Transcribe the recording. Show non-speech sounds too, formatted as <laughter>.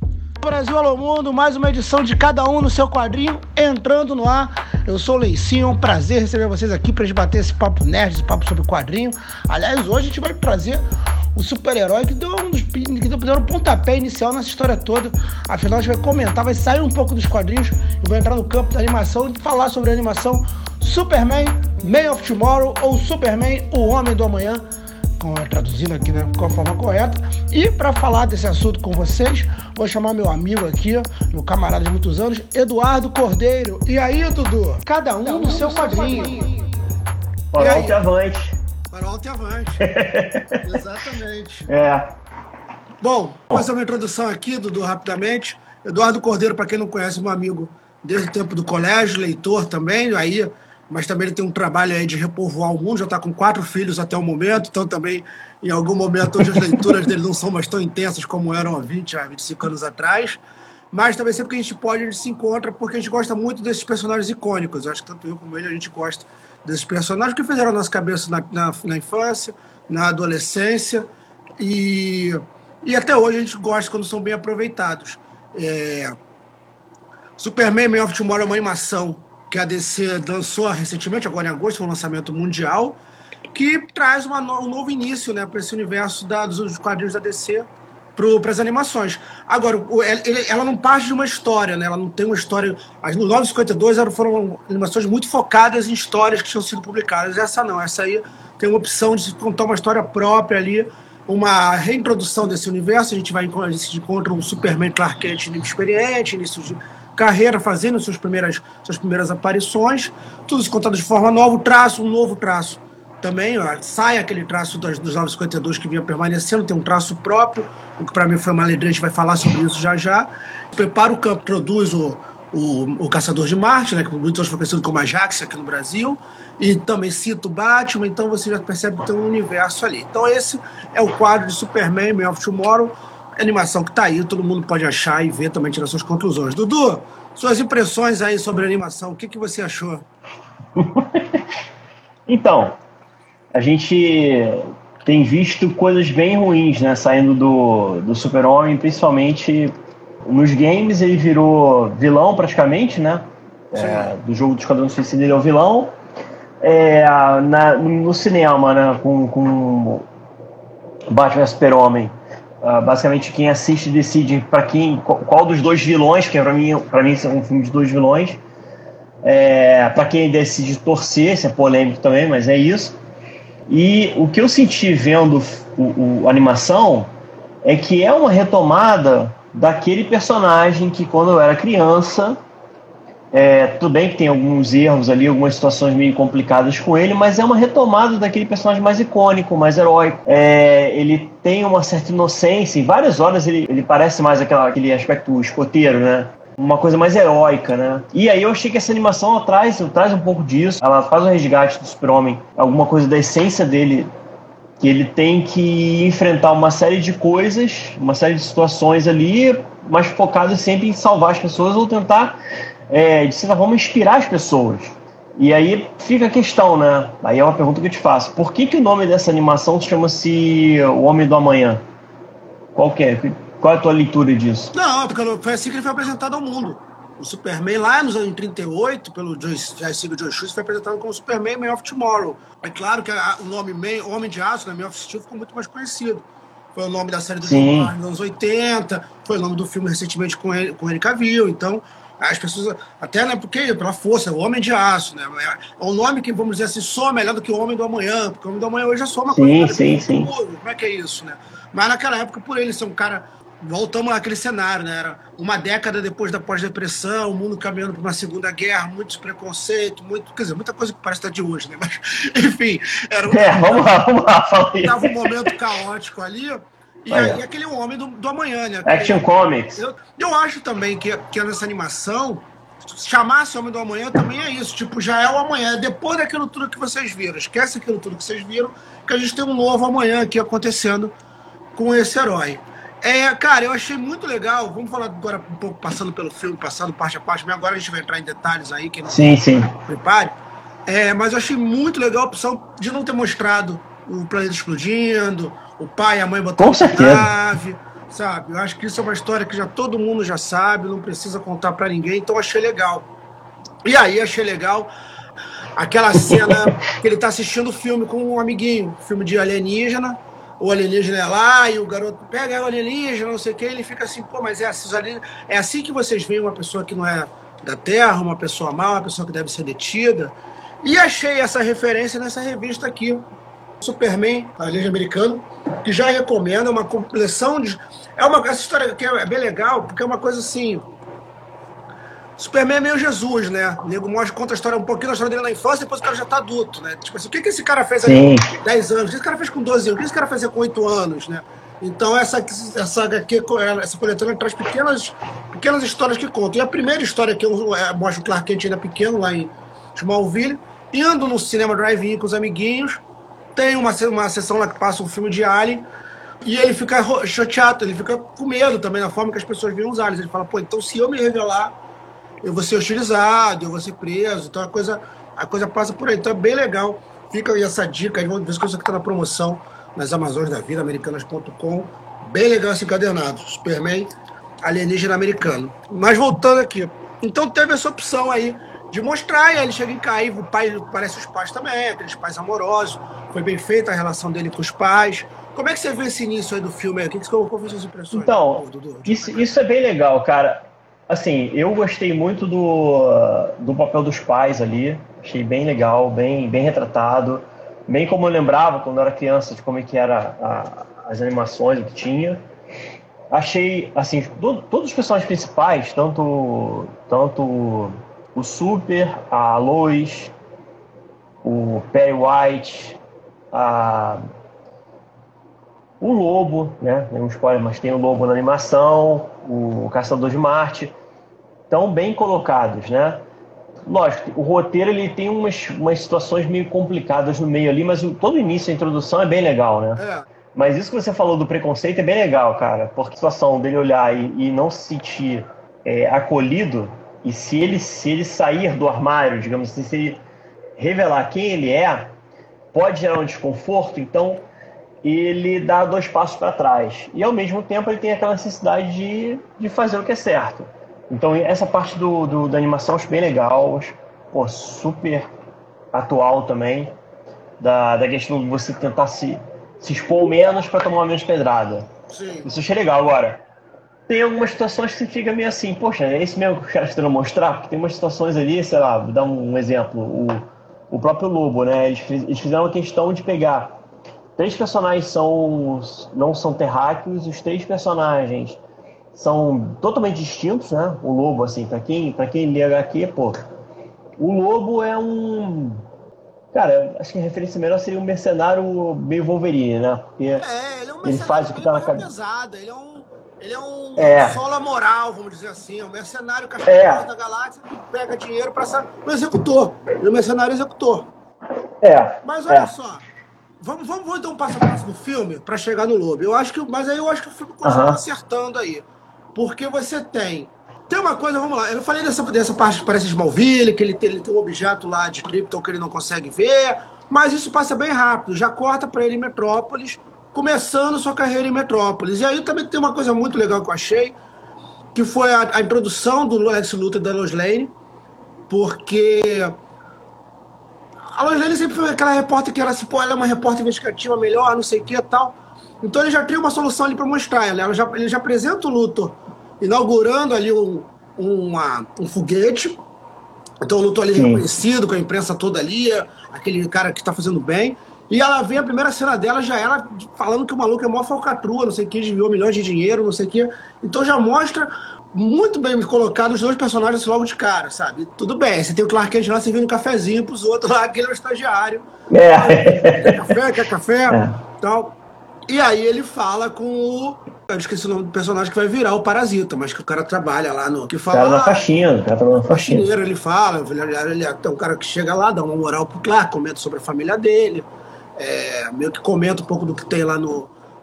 Brasil Alô Mundo, mais uma edição de Cada Um no seu quadrinho, entrando no ar. Eu sou o Leicinho, um prazer receber vocês aqui pra gente bater esse papo nerd, esse papo sobre quadrinho. Aliás, hoje a gente vai trazer o super-herói que deu um dos que deu um pontapé inicial nessa história toda. Afinal, a gente vai comentar, vai sair um pouco dos quadrinhos e vai entrar no campo da animação e falar sobre a animação Superman, Man of Tomorrow ou Superman, o Homem do Amanhã traduzindo aqui né, com a forma correta. E para falar desse assunto com vocês, vou chamar meu amigo aqui, meu camarada de muitos anos, Eduardo Cordeiro. E aí, Dudu? Cada um no seu quadrinho. Para alto e avante. Para alto e avante. <laughs> Exatamente. É. Bom, vou fazer uma introdução aqui, Dudu, rapidamente. Eduardo Cordeiro, para quem não conhece, meu amigo desde o tempo do colégio, leitor também, aí mas também ele tem um trabalho aí de repovoar o mundo, já está com quatro filhos até o momento, então também em algum momento hoje as leituras dele não são mais tão intensas como eram há 20, há 25 anos atrás, mas também sempre que a gente pode, a gente se encontra porque a gente gosta muito desses personagens icônicos, eu acho que tanto eu como ele a gente gosta desses personagens que fizeram a nossa cabeça na, na, na infância, na adolescência. E, e até hoje a gente gosta quando são bem aproveitados. É... Superman Man of Tomorrow é uma animação que a DC lançou recentemente, agora em agosto, foi um lançamento mundial, que traz uma, um novo início né, para esse universo da, dos quadrinhos da DC para as animações. Agora, ele, ela não parte de uma história, né? ela não tem uma história. As 952 eram, foram animações muito focadas em histórias que tinham sido publicadas. Essa não, essa aí tem uma opção de contar uma história própria ali, uma reintrodução desse universo. A gente vai a gente encontra um Superman Clark Kent inexperiente, início de carreira, fazendo suas primeiras, suas primeiras aparições, tudo isso contado de forma nova, traço, um novo traço também, sai aquele traço dos, dos 952 que vinha permanecendo, tem um traço próprio, o que para mim foi uma alegria, a gente vai falar sobre isso já já. Prepara o campo, produz o, o, o Caçador de Marte, né, que muitos foi conhecido como Ajax aqui no Brasil, e também cita o Batman, então você já percebe que tem um universo ali. Então esse é o quadro de Superman, Man of Tomorrow, animação que tá aí, todo mundo pode achar e ver também, tirar suas conclusões. Dudu, suas impressões aí sobre a animação, o que, que você achou? <laughs> então, a gente tem visto coisas bem ruins, né, saindo do, do Super-Homem, principalmente nos games ele virou vilão praticamente, né, é, do jogo do Esquadrão Suicida ele é o vilão, é, na, no cinema, né, com, com Batman Super-Homem, Uh, basicamente quem assiste decide para quem qual dos dois vilões que para mim para mim são um filme de dois vilões. É, para quem decide torcer isso é polêmico também mas é isso. E o que eu senti vendo o, o a animação é que é uma retomada daquele personagem que quando eu era criança é, tudo bem que tem alguns erros ali, algumas situações meio complicadas com ele, mas é uma retomada daquele personagem mais icônico, mais heróico. É, ele tem uma certa inocência, em várias horas ele, ele parece mais aquela, aquele aspecto escoteiro, né? uma coisa mais heróica, né? E aí eu achei que essa animação traz, traz um pouco disso. Ela faz um resgate do super-homem, alguma coisa da essência dele, que ele tem que enfrentar uma série de coisas, uma série de situações ali, mas focado sempre em salvar as pessoas ou tentar é, de certa forma, inspirar as pessoas. E aí fica a questão, né? Aí é uma pergunta que eu te faço. Por que, que o nome dessa animação chama-se O Homem do Amanhã? Qual que é? Qual é a tua leitura disso? Não, porque foi assim que ele foi apresentado ao mundo. O Superman, lá nos anos 38, pelo Joyce, Joe Joe foi apresentado como Superman Man of Tomorrow. É claro que a, o nome Man, Homem de Aço, né, Man of Steel, ficou muito mais conhecido. Foi o nome da série do Sim. nos anos 80, foi o nome do filme recentemente com ele, com ele Cavill. Então, as pessoas, até né, porque pela força, o homem de aço, né? É um nome que, vamos dizer assim, soa melhor do que o homem do amanhã, porque o homem do amanhã hoje já soa uma sim, coisa. Sim, sim, Como é que é isso, né? Mas naquela época, por ele ser um cara. Voltamos àquele cenário, né? Era uma década depois da pós-depressão, o mundo caminhando para uma segunda guerra, muito preconceito, muito, quer dizer, muita coisa que parece estar de hoje, né? Mas, <laughs> enfim, era um, é, vamos lá, vamos lá, fala Tava um momento caótico ali. E, aí, aquele homem do, do amanhã, né? Action Comics. Eu, eu acho também que, que nessa animação, chamar-se Homem do Amanhã também é isso. Tipo, já é o amanhã. É depois daquilo tudo que vocês viram. Esquece aquilo tudo que vocês viram, que a gente tem um novo amanhã aqui acontecendo com esse herói. É, cara, eu achei muito legal. Vamos falar agora um pouco passando pelo filme, passando parte a parte, mas agora a gente vai entrar em detalhes aí. Que não sim, sim. Prepare. É, mas eu achei muito legal a opção de não ter mostrado o planeta explodindo, o pai e a mãe botaram na nave, sabe? Eu acho que isso é uma história que já todo mundo já sabe, não precisa contar para ninguém, então achei legal. E aí achei legal aquela cena <laughs> que ele tá assistindo o filme com um amiguinho, filme de alienígena, o alienígena é lá e o garoto pega o alienígena, não sei o que, ele fica assim, pô, mas é assim, é assim que vocês veem uma pessoa que não é da Terra, uma pessoa má, uma pessoa que deve ser detida. E achei essa referência nessa revista aqui, Superman, a Legenda Americana, que já recomenda uma compleção de. É uma, essa história aqui é bem legal, porque é uma coisa assim. Superman é meio Jesus, né? O nego mostra, conta a história, um pouquinho da história dele na infância, depois o cara já tá adulto, né? Tipo assim, o que, que esse cara fez com 10 anos? O que esse cara fez com 12 anos? O que esse cara fez com 8 anos, né? Então essa, essa HQ, essa coletânea traz pequenas, pequenas histórias que contam. E a primeira história que eu é, mostro o Clark Kent ainda pequeno, lá em Smallville, indo no cinema drive-in com os amiguinhos, tem uma, uma sessão lá que passa um filme de Alien, e ele fica chateado, ele fica com medo também da forma que as pessoas veem os aliens. Ele fala, pô, então se eu me revelar, eu vou ser hostilizado, eu vou ser preso. Então a coisa, a coisa passa por aí. Então é bem legal. Fica aí essa dica aí, vamos ver se você que está na promoção nas Amazônias da Vida, americanas.com. Bem legal esse encadernado. Superman, alienígena americano. Mas voltando aqui. Então teve essa opção aí de mostrar, e aí ele chega em cair, o pai parece os pais também, aqueles pais amorosos. Foi bem feita a relação dele com os pais. Como é que você vê esse início aí do filme? O que, que você foi suas impressões? Então, do, do, do, isso, isso é bem legal, cara. Assim, eu gostei muito do, do papel dos pais ali. Achei bem legal, bem, bem retratado. Bem como eu lembrava quando eu era criança de como é que era a, as animações, que tinha. Achei, assim, do, todos os personagens principais, tanto, tanto o Super, a Lois, o Perry White, a, o Lobo, né? É um spoiler, mas tem o Lobo na animação, o Caçador de Marte, estão bem colocados, né? Lógico, o roteiro ele tem umas, umas situações meio complicadas no meio ali, mas todo o início, a introdução é bem legal, né? É. Mas isso que você falou do preconceito é bem legal, cara, porque a situação dele olhar e, e não se sentir é, acolhido, e se ele, se ele sair do armário, digamos assim, se ele revelar quem ele é, pode gerar um desconforto, então ele dá dois passos para trás. E ao mesmo tempo ele tem aquela necessidade de, de fazer o que é certo. Então essa parte do, do da animação acho bem legal, pô, super atual também, da, da questão de você tentar se, se expor menos para tomar menos pedrada. Sim. Isso achei legal. Agora, tem algumas situações que você fica meio assim, poxa, é isso mesmo que os caras mostrar? Porque tem umas situações ali, sei lá, vou dar um exemplo, o, o próprio Lobo, né? Eles, eles fizeram a questão de pegar três personagens são não são terráqueos, os três personagens são totalmente distintos, né? O Lobo, assim, para quem, pra quem lê HQ, pô, o Lobo é um Cara, acho que a referência melhor seria um mercenário meio Wolverine, né? Porque é, ele, é um ele faz o que tá na cabeça. Ele é um ele é um é. sola moral, vamos dizer assim, é um mercenário cachorro é. da galáxia que pega dinheiro para ser um executor. Ele é um mercenário executor. É. Mas olha é. só, vamos, vamos, vamos então um passo a passo do filme para chegar no Lobo. Eu acho que, mas aí eu acho que o filme continua uh -huh. acertando aí. Porque você tem. Tem uma coisa, vamos lá. Eu falei dessa, dessa parte que parece Smallville, que ele tem, ele tem um objeto lá de Krypton que ele não consegue ver. Mas isso passa bem rápido. Já corta para ele em Metrópolis começando sua carreira em Metrópolis. E aí também tem uma coisa muito legal que eu achei, que foi a, a introdução do Lex Luthor e da Lois Lane, porque a Lois Lane sempre foi aquela repórter que era assim, pô, ela é uma repórter investigativa melhor, não sei o que e tal. Então ele já tem uma solução ali para mostrar ela. ela já, ele já apresenta o Luthor inaugurando ali um, uma, um foguete. Então o Luthor ali Sim. reconhecido, com a imprensa toda ali, aquele cara que está fazendo bem. E ela vem, a primeira cena dela já ela falando que o maluco é mó falcatrua, não sei o que, desviou milhões de dinheiro, não sei o que. Então já mostra muito bem colocado os dois personagens logo de cara, sabe? Tudo bem, você tem o Clark Kent lá servindo um cafezinho pros outros lá, <laughs> aquele é o estagiário. É. Quer café, quer café, é. tal. E aí ele fala com o. Eu esqueci o nome do personagem que vai virar o Parasita, mas que o cara trabalha lá no. Que fala. Cara na faxina, o cara trabalha na faxina. Ele fala, ele, ele é um cara que chega lá, dá uma moral pro Clark, comenta sobre a família dele é, meio que comenta um pouco do que tem lá no,